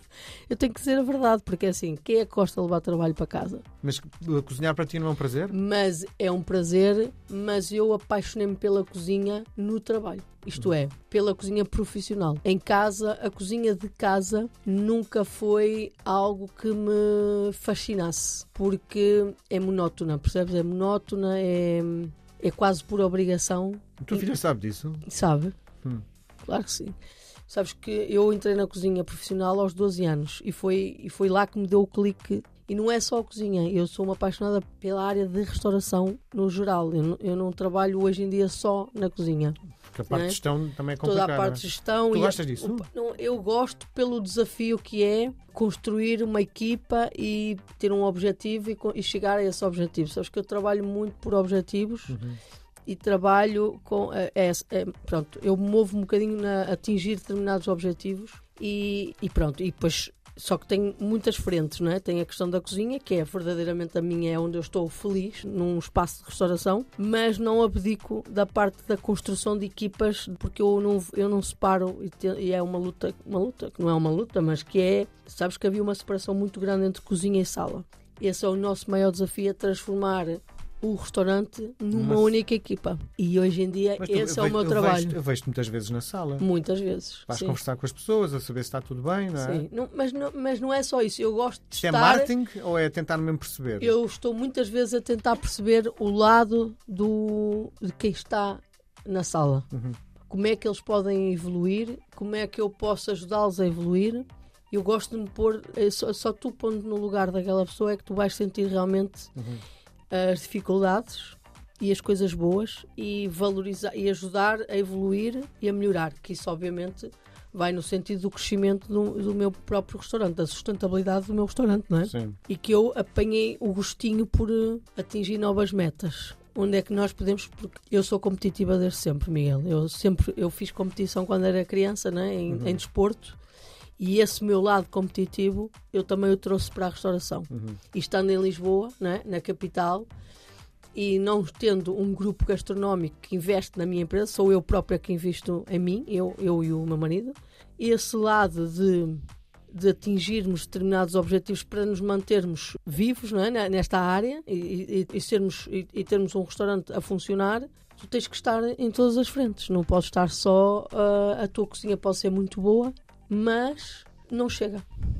Eu tenho que dizer a verdade, porque é assim: quem é que gosta de levar trabalho para casa? Mas eh, cozinhar para ti não é um prazer? Mas é um prazer, mas eu apaixonei-me pela cozinha no trabalho. Isto é, pela cozinha profissional. Em casa, a cozinha de casa nunca foi algo que me fascinasse, porque é monótona, percebes? É monótona, é, é quase por obrigação, A tua filha sabe disso? sabe? Hum. Claro que sim. Sabes que eu entrei na cozinha profissional aos 12 anos e foi, e foi lá que me deu o clique. E não é só a cozinha, eu sou uma apaixonada pela área de restauração no geral. Eu, não- eu não trabalho hoje em dia só na cozinha. Porque a parte Não é? de gestão também é Toda complicada. a parte de não é? gestão. Tu e gostas disso? Opa, não, eu gosto pelo desafio que é construir uma equipa e ter um objetivo e, co- e chegar a esse objetivo. Sabes que eu trabalho muito por Hum. objetivos e trabalho com. eh, é- é- pronto, eu movo um bocadinho na atingir determinados objetivos e, e pronto, e depois. Só que tenho muitas frentes, não é? Tem a questão da cozinha, que é verdadeiramente a minha, é onde eu estou feliz, num espaço de restauração, mas não abdico da parte da construção de equipas, porque eu não, eu não separo, e, te- e é uma luta, uma luta, que não é uma luta, mas que é. Sabes que havia uma separação muito grande entre cozinha e sala. Esse é o nosso maior desafio, é transformar o restaurante numa Mas- única equipa. E hoje em dia Mas tu- esse é eu o meu vejo- eu trabalho. vejo- Eu vejo-te muitas vezes na sala. Muitas vezes. Vais sim. conversar com as pessoas, a saber se está tudo bem, não é? Sim. Não- mas, não, mas não é só isso. Eu gosto de Isto é estar. marketing ou é tentar mesmo perceber? Eu estou muitas vezes a tentar perceber o lado do, de quem está na sala. Como é que eles podem evoluir? Como é que eu posso ajudá-los a evoluir? Eu gosto de me pôr. eh, Só, só tu pondo no lugar daquela pessoa é que tu vais sentir realmente eh, as dificuldades e as coisas boas e valorizar e ajudar a evoluir e a melhorar, que isso obviamente vai no sentido do crescimento do, do meu próprio restaurante, da sustentabilidade do meu restaurante, não é? Sim. e que eu apanhei o gostinho por eh, atingir novas metas. Onde é que nós podemos? Porque eu sou competitiva desde sempre, Miguel. Eu sempre eu fiz competição quando era criança, né? em, em desporto. E esse meu lado competitivo eu também o trouxe para a restauração. E estando em Lisboa, né? na capital, e não tendo um grupo gastronómico que investe na minha empresa, sou eu própria que invisto em mim, eu, eu e o meu marido, esse lado de, de atingirmos determinados objetivos para nos mantermos vivos não é, na- nesta área e, e- e sermos, e, e termos um restaurante a funcionar, tu tens que estar em todas as frentes. Não podes estar só, ah, a tua cozinha pode ser muito boa, mas não chega.